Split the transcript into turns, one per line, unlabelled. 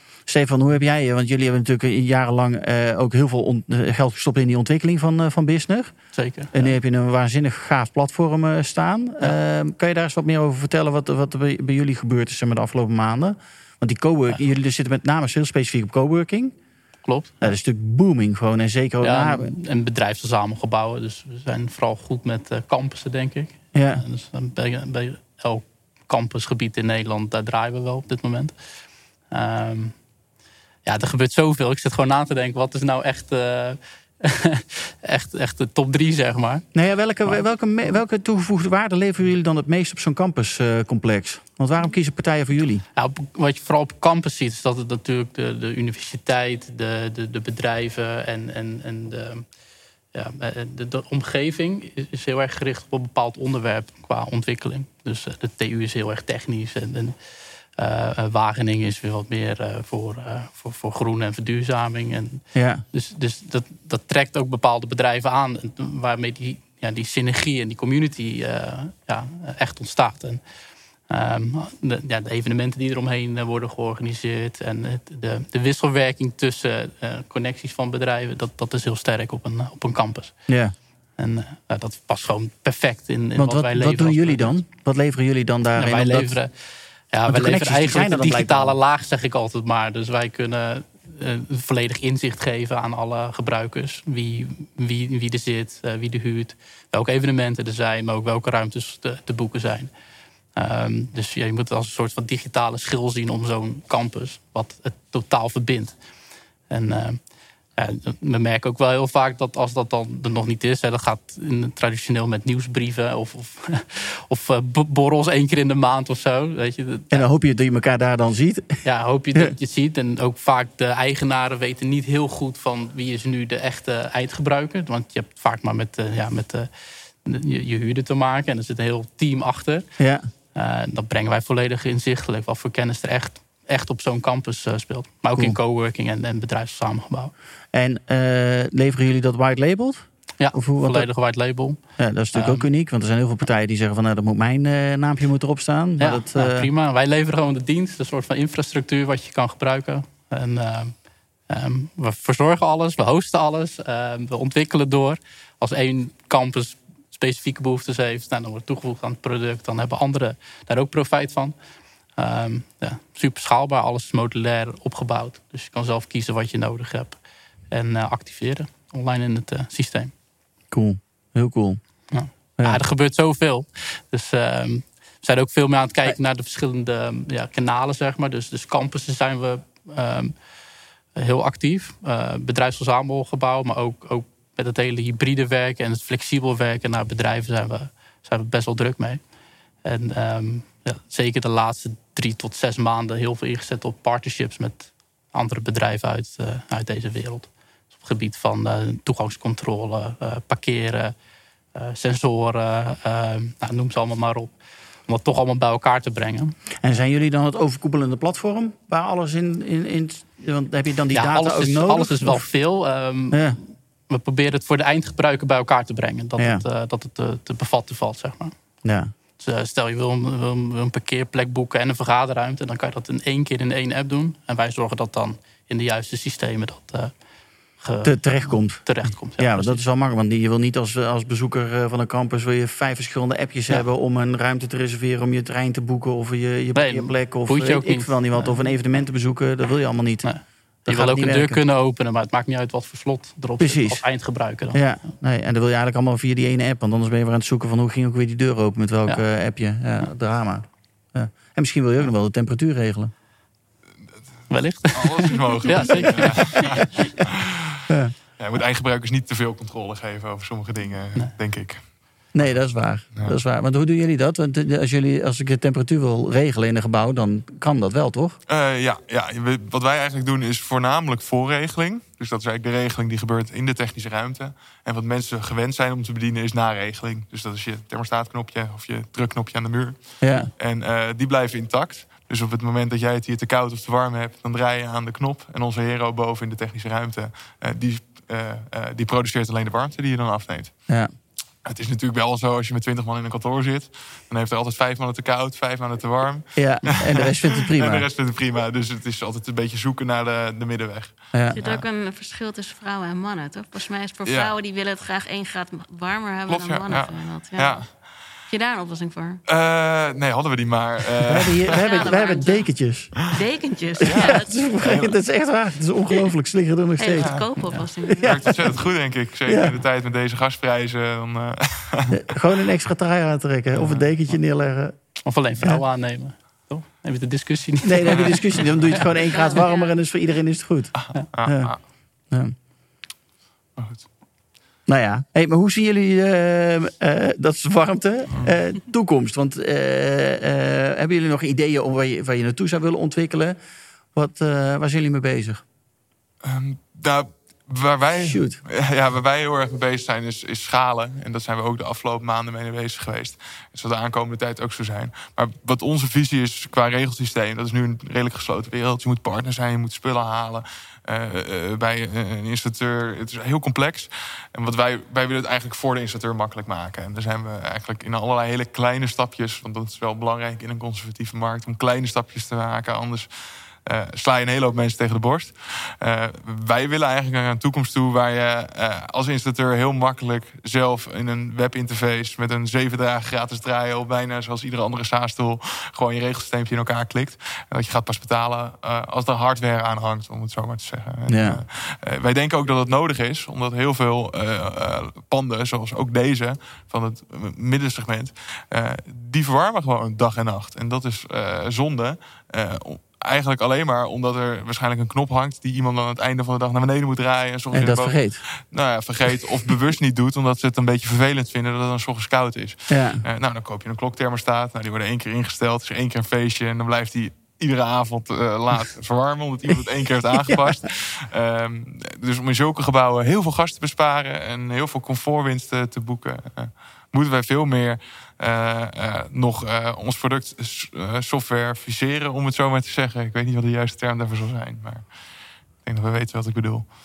Stefan, hoe heb jij je? Want jullie hebben natuurlijk jarenlang eh, ook heel veel eh, geld gestopt in die ontwikkeling van, eh van Business.
Zeker.
En nu
Ja.
heb je een waanzinnig gaaf platform eh, staan. Ehm, kan je daar eens wat meer over vertellen wat, wat er bij, bij jullie gebeurd is maar, de afgelopen maanden? Want die coworking, jullie zitten met name heel specifiek op coworking.
Klopt.
Dat is natuurlijk booming gewoon. En zeker ook
Ja,
na...
en, en bedrijfsverzamelgebouwen. Dus we zijn vooral goed met eh, campussen, denk ik.
Ja,
Dus eh, bij, bij elk campusgebied in Nederland, daar draaien we wel op dit moment. Ehm, ja, er gebeurt zoveel. Ik zit gewoon na te denken, wat is nou echt, eh, echt, echt de top drie, zeg maar.
nou ja, welke,
Maar-
welke, welke toegevoegde waarde leveren jullie dan het meest op zo'n campuscomplex? Want waarom kiezen partijen voor jullie?
Wat je vooral op campus ziet, is dat het natuurlijk de, de universiteit, de, de, de bedrijven en, en, en de, ja, eh, de, de omgeving is, heel erg gericht op een bepaald onderwerp qua ontwikkeling. Dus eh, de TU is heel erg technisch en, en eh, eh, Wageningen is weer wat meer eh, voor, eh, voor, voor groen en verduurzaming. En
Ja,
dus dus dat, dat trekt ook bepaalde bedrijven aan, waarmee die, ja, die synergie en die community eh, ja, echt ontstaat. En, ehm, de, ja, de evenementen die eromheen eh, worden georganiseerd en het, de, de wisselwerking tussen eh, connecties van bedrijven, dat, dat is heel sterk op een, op een campus.
ja.
En eh, ja, dat past gewoon perfect in, in wat,
wat,
wij
wat
leveren.
doen
als
jullie dan? Wat leveren jullie dan
Ja,
daarin?
wij
Omdat-
leveren, ja, leveren
die zijn
eigenlijk de digitale
blijkbaar.
laag, zeg ik altijd maar. Dus wij kunnen eh, volledig inzicht geven aan alle gebruikers. Wie, wie, wie er zit, eh, wie er huurt, welke evenementen er zijn, maar ook welke ruimtes te, te boeken zijn. Ehm, dus ja, je moet het als een soort van digitale schil zien om zo'n campus, wat het totaal verbindt. En eh, ja, we merken ook wel heel vaak dat als dat dan er nog niet is, hè, dat gaat in, traditioneel met nieuwsbrieven of, of, of eh, borrels één keer in de maand of zo. Weet je,
En dan hoop je dat je elkaar daar dan ziet.
ja, hoop je dat je het ziet. En ook vaak de eigenaren weten niet heel goed van wie is nu de echte eindgebruiker. Want je hebt vaak maar met, eh, ja, met eh, je, je huurder te maken. En er zit een heel team achter.
Ja.
Dat brengen wij volledig inzichtelijk. Wat voor kennis er echt, echt op zo'n campus eh, speelt. Maar ook
Cool.
in coworking en, en bedrijfssamengebouw.
En eh, leveren jullie dat white labeled?
Ja,
Of hoe-
volledig white label.
Ja, dat is natuurlijk ook
Ehm.
uniek. Want er zijn heel veel partijen die zeggen van... nou, dat moet mijn eh, naampje moet erop staan. Maar
Ja,
dat,
nou, prima. Wij leveren gewoon de dienst, een soort van infrastructuur wat je kan gebruiken. En eh, ehm, we verzorgen alles, we hosten alles, ehm, we ontwikkelen door. Als één campus specifieke behoeftes heeft, nou, dan wordt het toegevoegd aan het product, dan hebben anderen daar ook profijt van. Ehm, ja, super schaalbaar, alles is modulair opgebouwd. Dus je kan zelf kiezen wat je nodig hebt en eh, activeren online in het eh, systeem.
Cool. Heel cool.
Ja.
Ja.
Ja, er gebeurt zoveel. Dus ehm, we zijn ook veel meer aan het kijken naar de verschillende ehm, ja, kanalen, zeg maar. Dus, dus campussen zijn we heel actief. Uh, bedrijfsverzamelgebouw, maar ook, ook met het hele hybride werken en het flexibel werken naar bedrijven zijn we, zijn we best wel druk mee. En ehm, ja, zeker de laatste drie tot zes maanden heel veel ingezet op partnerships met andere bedrijven uit, eh, uit deze wereld. Dus op het gebied van eh, toegangscontrole, eh, parkeren, sensoren, nou, noem ze allemaal maar op. Om dat toch allemaal bij elkaar te brengen.
En zijn jullie dan het overkoepelende platform? Waar alles in... in, in want heb je dan die
ja,
data
alles
ook
is,
nodig?
alles is wel
Of-
veel. Ehm,
Ja.
We proberen het voor de eindgebruiker bij elkaar te brengen. Dat
Ja.
het, dat het eh, te bevatten valt, zeg maar.
ja.
Dus, eh, stel je wil een, wil een parkeerplek boeken en een vergaderruimte, dan kan je dat in één keer in één app doen. En wij zorgen dat dan in de juiste systemen dat
Te, terechtkomt.
terechtkomt.
Ja, dat is wel makkelijk. Want je wil niet als, als bezoeker van een campus wil je vijf verschillende appjes hebben om een ruimte te reserveren, om je trein te boeken of je, je parkeerplek of
je ook
ik wel niet wat, of een evenement te bezoeken. Dat wil je allemaal niet.
Nee. Je wil ook een deur kunnen openen, maar het maakt niet uit wat voor slot erop Precies. zit als eindgebruiker. Dan.
Ja, nee, en dat wil je eigenlijk allemaal via die ene app. Want anders ben je weer aan het zoeken van hoe ging ook weer die deur open met welk ja. appje. Ja, drama. Ja. En misschien wil je ook nog wel de temperatuur regelen.
Wellicht.
Alles is mogelijk.
ja, zeker.
Ja. je moet eindgebruikers niet te veel controle geven over sommige dingen, denk ik.
Nee, dat is waar. Dat is waar. Want hoe doen jullie dat? Want eh, als, jullie, als ik de temperatuur wil regelen in een gebouw, dan kan dat wel, toch?
Uh, ja, ja, wat wij eigenlijk doen is voornamelijk voorregeling. Dus dat is eigenlijk de regeling die gebeurt in de technische ruimte. En wat mensen gewend zijn om te bedienen is naregeling. Dus dat is je thermostaatknopje of je drukknopje aan de muur.
Ja.
En uh, die blijven intact. Dus op het moment dat jij het hier te koud of te warm hebt, dan draai je aan de knop. En onze hero boven in de technische ruimte, die, die produceert alleen de warmte die je dan afneemt.
Ja.
Het is natuurlijk wel zo, als je met twintig man in een kantoor zit... dan heeft er altijd vijf mannen te koud, vijf mannen te warm.
Ja, en de rest vindt het prima.
en de rest vindt het prima. Dus het is altijd een beetje zoeken naar de, de middenweg.
Ja. Er zit ook een verschil tussen vrouwen en mannen, toch? Volgens mij is het voor vrouwen die willen het graag één graad warmer hebben dan mannen. Ja. Je daar een oplossing voor?
Uh, nee, hadden we die maar. Uh...
We hebben, hier, we hebben, we hebben dekentjes.
Dekentjes?
Ja, dat, is, dat, is, echt waar. Het is ongelooflijk. Ze liggen er nog steeds.
Hele goedkope oplossing.
Ja. Werkt ontzettend goed, denk ik. Zeker in de tijd met deze gasprijzen. Dan, uh...
Gewoon een extra trui aantrekken. Of een dekentje neerleggen.
Of alleen vrouwen aannemen. Toch? Heb je de discussie niet?
Nee, dan heb je de discussie niet. Dan doe je het gewoon één graad warmer. En dus voor iedereen is het goed.
Ja. ja.
goed. Nou ja, hey, maar hoe zien jullie, uh, uh, dat is warmte, uh, toekomst? Want hebben jullie nog ideeën om waar je, waar je naartoe zou willen ontwikkelen? Wat, waar zijn jullie mee bezig?
Um, nou, waar wij, Shoot. Ja, waar wij heel erg mee bezig zijn, is, is schalen. En dat zijn we ook de afgelopen maanden mee bezig geweest. Dat zal de aankomende tijd ook zo zijn. Maar wat onze visie is qua regelsysteem, dat is nu een redelijk gesloten wereld. Je moet partner zijn, je moet spullen halen. Uh, uh, bij een installateur. Het is heel complex. En wat wij, wij willen het eigenlijk voor de installateur makkelijk maken. En daar zijn we eigenlijk in allerlei hele kleine stapjes. Want dat is wel belangrijk in een conservatieve markt. Om kleine stapjes te maken. Anders uh, sla je een hele hoop mensen tegen de borst. Uh, wij willen eigenlijk naar een toekomst toe waar je uh, als installateur heel makkelijk zelf in een webinterface met een zeven dagen gratis draaien of bijna zoals iedere andere SaaS-tool gewoon je regelsysteempje in elkaar klikt. En dat je gaat pas betalen als er hardware aan hangt, om het zo maar te zeggen.
Ja.
En, wij denken ook dat het nodig is, omdat heel veel panden, zoals ook deze van het middensegment, die verwarmen gewoon dag en nacht. En dat is zonde eigenlijk alleen maar omdat er waarschijnlijk een knop hangt die iemand aan het einde van de dag naar beneden moet draaien.
En, en dat vergeet.
Nou ja, vergeet of bewust niet doet, omdat ze het een beetje vervelend vinden dat het dan ochtends koud is.
Ja.
Uh, nou, dan koop je een klokthermostaat. Nou, die worden één keer ingesteld. is één keer een feestje en dan blijft die iedere avond uh, laat verwarmen, omdat iemand het één keer heeft aangepast. um, dus om in zulke gebouwen heel veel gas te besparen en heel veel comfortwinst te, te boeken, uh, moeten wij veel meer nog uh, ons product software viseren, om het zo maar te zeggen. Ik weet niet wat de juiste term daarvoor zal zijn, maar ik denk dat we weten wat ik bedoel.